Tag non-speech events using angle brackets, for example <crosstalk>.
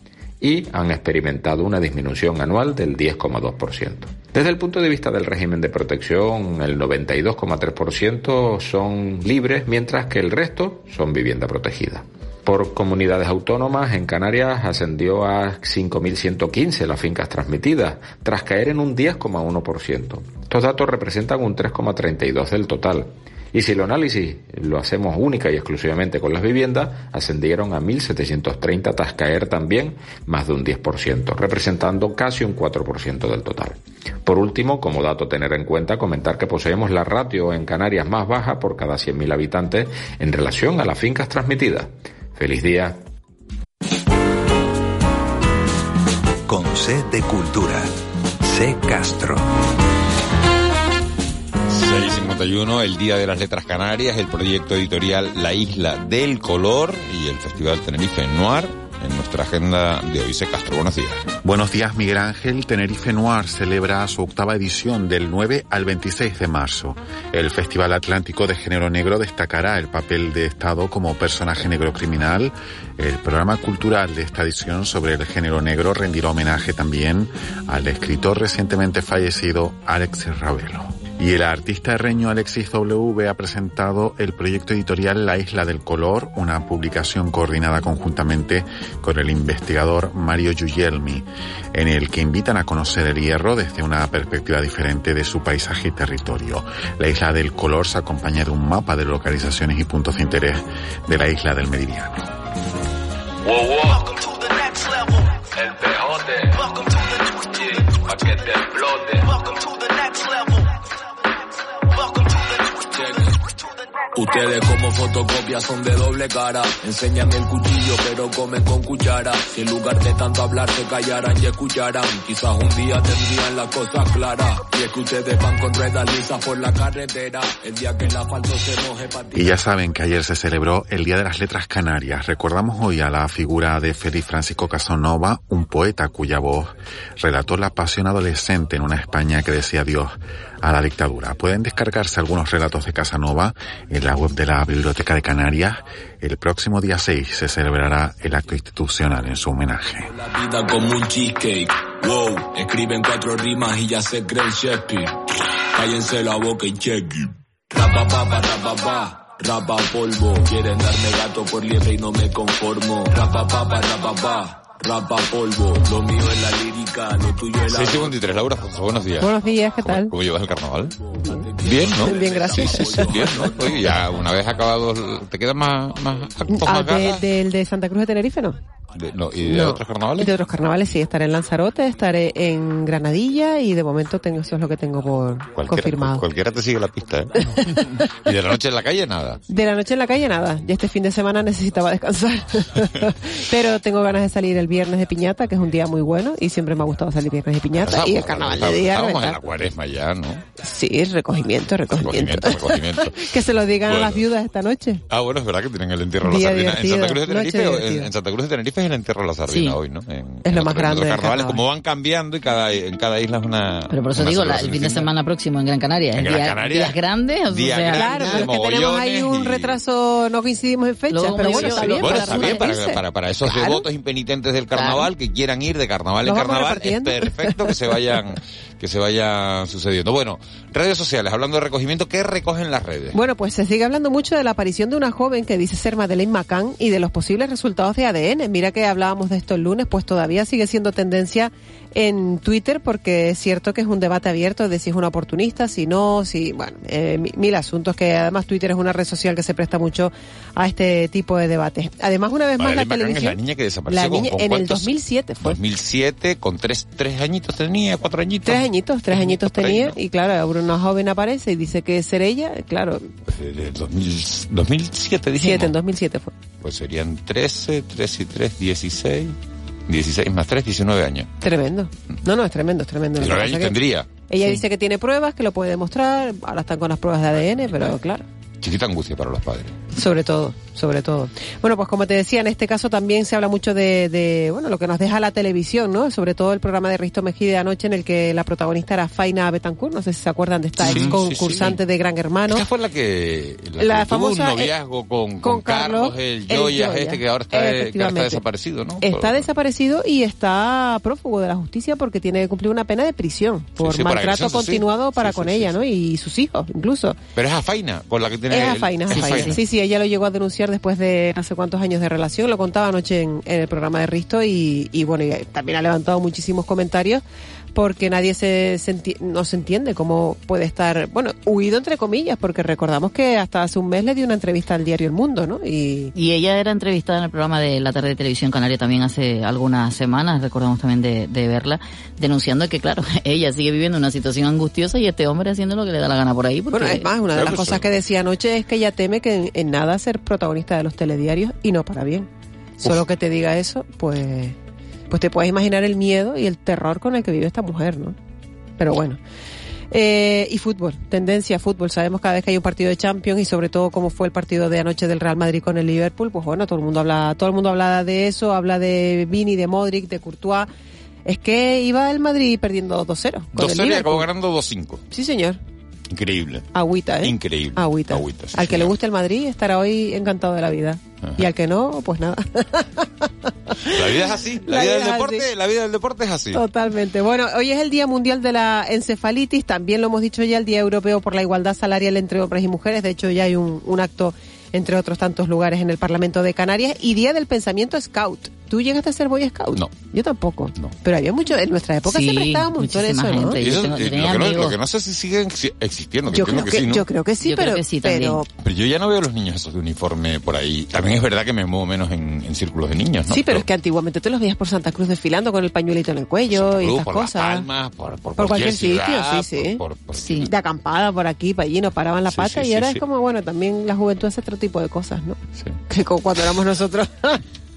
y han experimentado una disminución anual del 10,2%. Desde el punto de vista del régimen de protección, el 92,3% son libres, mientras que el resto son vivienda protegida. Por comunidades autónomas, en Canarias ascendió a 5.115 las fincas transmitidas, tras caer en un 10,1%. Estos datos representan un 3,32% del total. Y si el análisis lo hacemos única y exclusivamente con las viviendas, ascendieron a 1.730 tras caer también más de un 10%, representando casi un 4% del total. Por último, como dato a tener en cuenta, comentar que poseemos la ratio en Canarias más baja por cada 100.000 habitantes en relación a las fincas transmitidas. Feliz día. Con C de Cultura. C Castro. 651, el Día de las Letras Canarias, el proyecto editorial La Isla del Color y el Festival Tenerife Noir en nuestra agenda de hoy. Se Castro, buenos días. Buenos días, Miguel Ángel. Tenerife Noir celebra su octava edición del 9 al 26 de marzo. El Festival Atlántico de Género Negro destacará el papel de Estado como personaje negro criminal. El programa cultural de esta edición sobre el género negro rendirá homenaje también al escritor recientemente fallecido Alex Ravelo. Y el artista reño Alexis W ha presentado el proyecto editorial La Isla del Color, una publicación coordinada conjuntamente con el investigador Mario Giugelmi, en el que invitan a conocer el hierro desde una perspectiva diferente de su paisaje y territorio. La Isla del Color se acompaña de un mapa de localizaciones y puntos de interés de la isla del Meridiano. Ustedes como fotocopias son de doble cara. Enséñame el cuchillo, pero comen con cuchara. Si en lugar de tanto hablar se callaran y escucharan, quizás un día tendrían las cosas claras. Y es que ustedes van con ruedas lisas por la carretera. El día que el asfalto se moje Y ya saben que ayer se celebró el Día de las Letras Canarias. Recordamos hoy a la figura de Félix Francisco Casanova, un poeta cuya voz relató la pasión adolescente en una España que decía adiós a la dictadura. Pueden descargarse algunos relatos de Casanova en la web de la Biblioteca de Canarias. El próximo día 6 se celebrará el acto institucional en su homenaje. La vida como un cheesecake. Wow, escriben cuatro rimas y ya se cree Shakespeare. Cállense la boca y check Rapa, pa, rapa, polvo. Quieren darme gato por liebre y no me conformo. Rapa, pa, rapa, polvo. Lo mío es la lírica, lo tuyo es la... 653, Laura, buenos días. Buenos días, ¿qué tal? ¿Cómo, llevas el carnaval? Bien, ¿no? Bien, gracias. Sí, sí, bien, ¿no? Oye, ya una vez acabado, ¿te quedas más, más, ah, del de Santa Cruz de Tenerife, ¿no? No, ¿Y de otros carnavales? Y de otros carnavales, sí. Estaré en Lanzarote, estaré en Granadilla y de momento tengo, eso es lo que tengo por confirmado. Cualquiera te sigue la pista, ¿eh? <laughs> ¿Y de la noche en la calle nada? De la noche en la calle nada. Ya este fin de semana necesitaba descansar. <laughs> Pero tengo ganas de salir el viernes de piñata, que es un día muy bueno y siempre me ha gustado salir viernes de piñata y el carnaval de día. Estamos en la cuaresma ya, ¿no? Sí, recogimiento, recogimiento. recogimiento, <laughs> que se lo digan a las viudas esta noche. Ah, bueno, es verdad que tienen el entierro de la sardina. ¿En Santa Cruz de Tenerife? En Santa Cruz de Tenerife es el entierro de la sardina Sí. hoy, ¿no? En- Es en lo más grande carnavales, carnaval. como van cambiando y cada, en cada isla es una. Pero por eso digo, la- el fin de semana próximo en Gran Canaria En Gran día, Canaria, días grandes, o día sea, Claro, pero es que tenemos ahí un y- retraso, no coincidimos en fechas, pero bueno, está sí, bien. Bueno, para bien para, repartirse. para, para esos Claro. devotos impenitentes del carnaval que quieran ir de carnaval en carnaval, es perfecto que se vayan, <laughs> que se vayan sucediendo. Bueno, redes sociales, hablando de recogimiento, ¿qué recogen las redes? Bueno, pues se sigue hablando mucho de la aparición de una joven que dice ser Madeleine McCann y de los posibles resultados de ADN. Mira que hablábamos de esto el lunes, pues todavía sigue siendo tendencia en Twitter porque es cierto que es un debate abierto de si es una oportunista, si no, si, bueno, eh, mi- mil asuntos que además Twitter es una red social que se presta mucho a este tipo de debates. Además, una vez más la McCann es televisión... la niña que desapareció La con- niña con en el cuántos- 2007 fue. 2007, con tres, tres añitos tenía, cuatro añitos. Tres añitos, tres añitos ahí, tenía ¿no? y claro, ahora una joven aparece y dice que es ser ella, claro, de 2000 2007 dijimos. siete, en 2007 fue. Pues serían 13, 3 y 3, 16. 16 más 3, 19 años. Tremendo. No, no, es tremendo, es tremendo. Lo que 19 pasa años tendría. Ella Sí. dice que tiene pruebas, que lo puede demostrar, ahora están con las pruebas de ADN, pero claro, Chiquita angustia para los padres. Sobre todo, sobre todo. Bueno, pues como te decía, en este caso también se habla mucho de, de, bueno, lo que nos deja la televisión, ¿no? Sobre todo el programa de Risto Mejide de anoche en el que la protagonista era Faina Betancourt, no sé si se acuerdan de esta Sí, ex sí, concursante de Gran Hermano. Esta fue la que, la La que tuvo un famosa, eh, noviazgo con, con con Carlos, Carlos, el Joyas este que ahora está, que ahora está Efectivamente. desaparecido, ¿no? Está Por- desaparecido y está prófugo de la justicia porque tiene que cumplir una pena de prisión por maltrato continuado para con ella, ¿no? Y sus hijos, incluso. Pero es a Faina, con la que tiene... Es a. Faina. Sí, sí, ella lo llegó a denunciar después de no sé cuántos años de relación, lo contaba anoche en, en el programa de Risto y, y bueno, y también ha levantado muchísimos comentarios porque nadie se, se enti- no se entiende cómo puede estar, bueno, huido entre comillas, porque recordamos que hasta hace un mes le dio una entrevista al diario El Mundo, ¿no? Y, Y ella era entrevistada en el programa de la tarde de televisión canaria también hace algunas semanas, recordamos también de, de verla, denunciando que claro, <laughs> ella sigue viviendo una situación angustiosa y este hombre haciendo lo que le da la gana por ahí. Porque, Bueno, es más, una de Claro las cosas sí. que decía anoche es que ella teme que en, en nada ser protagonista de los telediarios y no para bien. Solo que te diga eso, pues, pues te puedes imaginar el miedo y el terror con el que vive esta mujer, ¿no? Pero bueno. Eh, y fútbol, tendencia a fútbol. Sabemos cada vez que hay un partido de Champions y sobre todo cómo fue el partido de anoche del Real Madrid con el Liverpool, pues bueno, todo el mundo habla, todo el mundo habla de eso, habla de Vini, de Modric, de Courtois. Es que iba el Madrid perdiendo 2-0. con el 2-0 y acabó ganando 2-5. Sí, señor. Increíble. Agüita, ¿eh? Increíble. Agüita. Agüita, sí, al que le guste el Madrid estará hoy encantado de la vida. Ajá. Y al que no, pues nada. La vida es así. <laughs> La, La vida vida del deporte, así. la vida del deporte es así. Totalmente. Bueno, hoy es el Día Mundial de la Encefalitis. También lo hemos dicho ya, el Día Europeo por la Igualdad Salarial entre hombres y mujeres. De hecho, ya hay un, un acto, entre otros tantos lugares, en el Parlamento de Canarias. Y Día del Pensamiento Scout. ¿Tú llegaste a ser Boy Scout? No. Yo tampoco. Pero había mucho, en nuestra época Sí, se prestaba un montón eso, ¿no? gente. Y Yo eso, tengo- eh, lo, que no, amigos. lo que no sé si siguen exi- existiendo, que Yo creo que, que, sí, ¿no? yo creo que sí, Yo creo pero, que sí también. pero Pero yo ya no veo a los niños esos de uniforme por ahí. También es verdad que me muevo menos en, en círculos de niños, ¿no? Sí, pero es que antiguamente tú los veías por Santa Cruz desfilando con el pañuelito en el cuello y estas por cosas. Las Palmas, por, por, Por cualquier sitio, ciudad, sí, sí. Por, por- por- Sí. De acampada por aquí, para allí, nos paraban la Sí, pata sí, y ahora es como, bueno, también la juventud hace otro tipo de cosas, ¿no? sí. <laughs> Que como cuando éramos nosotros. <laughs>